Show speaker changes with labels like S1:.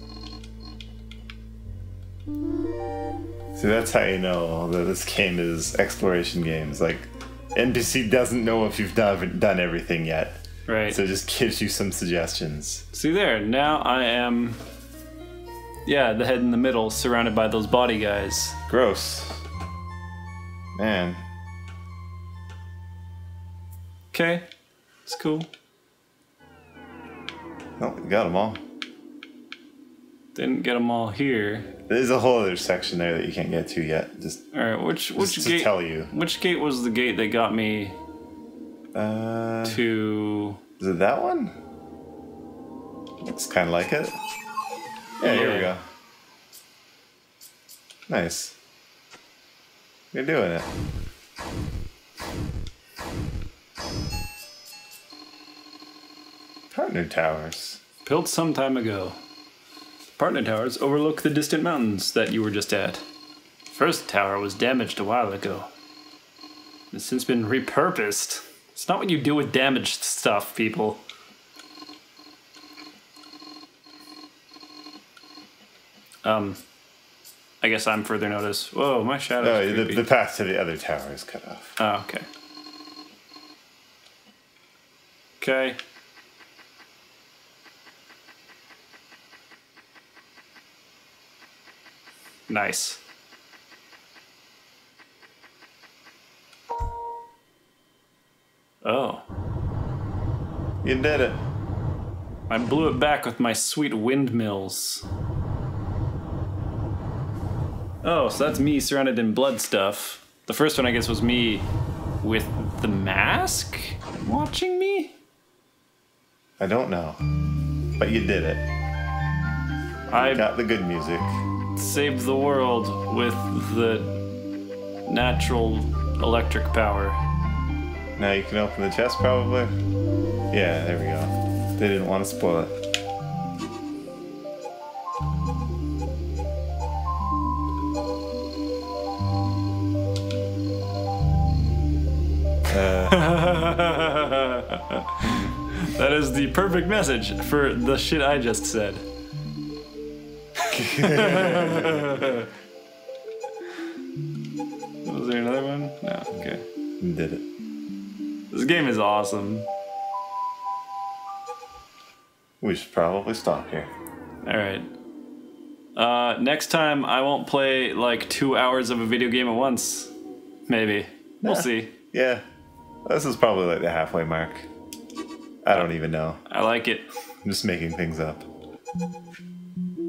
S1: See, that's how you know that this game is exploration games. Like, NPC doesn't know if you've done, done everything yet.
S2: Right.
S1: So it just gives you some suggestions.
S2: See there, now I am. Yeah, the head in the middle, surrounded by those body guys.
S1: Gross. Man.
S2: Okay, it's cool.
S1: Oh, we got them all.
S2: Didn't get them all here.
S1: There's a whole other section there that you can't get to yet. Just,
S2: All right, which which gate?
S1: tell you.
S2: Which gate was the gate that got me
S1: Uh,
S2: to?
S1: is it that one? Looks kind of like it. Yeah, here we go. Nice. You're doing it. Partner towers.
S2: Built some time ago. Partner towers overlook the distant mountains that you were just at. First tower was damaged a while ago. It's since been repurposed. It's not what you do with damaged stuff, people. Um, I guess I'm further notice. Whoa, my shadow.
S1: No, the, the path to the other tower is cut off.
S2: Oh, okay. Okay. Nice. Oh.
S1: You did it.
S2: I blew it back with my sweet windmills. Oh, so that's me surrounded in blood stuff. The first one, I guess, was me with the mask watching me?
S1: I don't know. But you did it.
S2: I
S1: Got the good music.
S2: Saved the world with the natural electric power.
S1: Now you can open the chest, probably. Yeah, there we go. They didn't want to spoil it.
S2: That is the perfect message for the shit I just said. Was there another one? No, okay.
S1: You did it.
S2: This game is awesome.
S1: We should probably stop here.
S2: Alright. Uh, next time I won't play like two hours of a video game at once. Maybe. We'll see.
S1: Yeah. This is probably like the halfway mark. I don't even know.
S2: I like it.
S1: I'm just making things up.